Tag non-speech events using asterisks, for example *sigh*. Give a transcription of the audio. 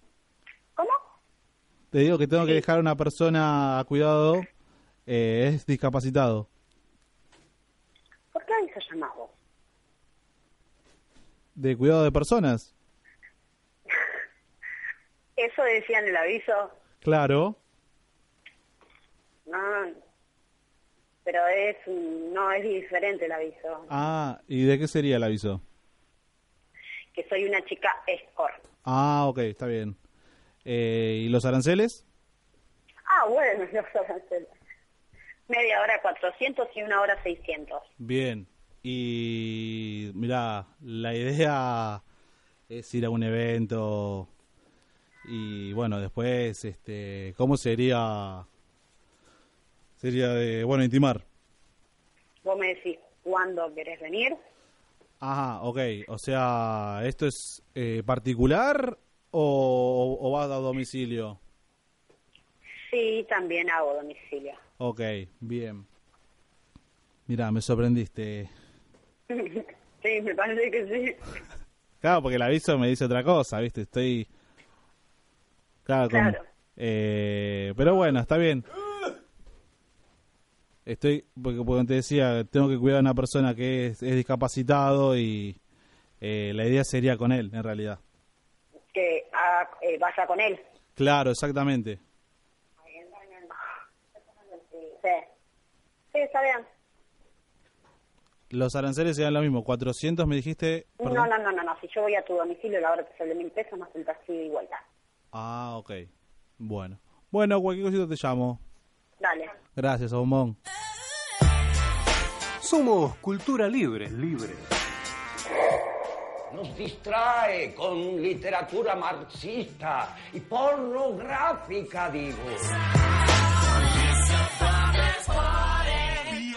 ¿Cómo? Te digo que tengo que dejar a una persona a cuidado. eh, es discapacitado. ¿Por qué ahí se llamas vos? *laughs* ¿De cuidado de personas? Eso decía en el aviso. Claro. No, pero es un- no es diferente el aviso. Ah, ¿y de qué sería el aviso? Que soy una chica escort. Ah, ok, está bien. Eh, ¿Y los aranceles? Ah, bueno, *laughs* los aranceles. Media hora 400 y una hora 600. Bien. Y mira, la idea es ir a un evento Y bueno, después, este, ¿cómo sería? Sería de, bueno, intimar. Vos me decís, ¿cuándo querés venir? Ajá, ok. O sea, ¿esto es eh, particular o, o vas a domicilio? Sí, también hago domicilio. *laughs* Ok, bien. Mira, me sorprendiste. sí, me parece que sí. Claro, porque el aviso me dice otra cosa, ¿viste? Estoy... Claro. con- Claro. Eh, pero bueno, está bien. Estoy, porque, porque te decía, tengo que cuidar a una persona que es, es discapacitado y eh, la idea sería con él, en realidad. Que ah, eh, vaya con él. Claro, exactamente. Sí. Sí, está bien. Los aranceles serían lo mismo, 400 me dijiste... No, perdón. no, no, no, no. Si yo voy a tu domicilio, la hora que sale mil pesos más el taxi y vuelta. Ah, ok. Bueno. Bueno, cualquier cosita te llamo. Dale. Gracias, Bombón. Somos cultura libre, libre. Nos distrae con literatura marxista y pornográfica, digo.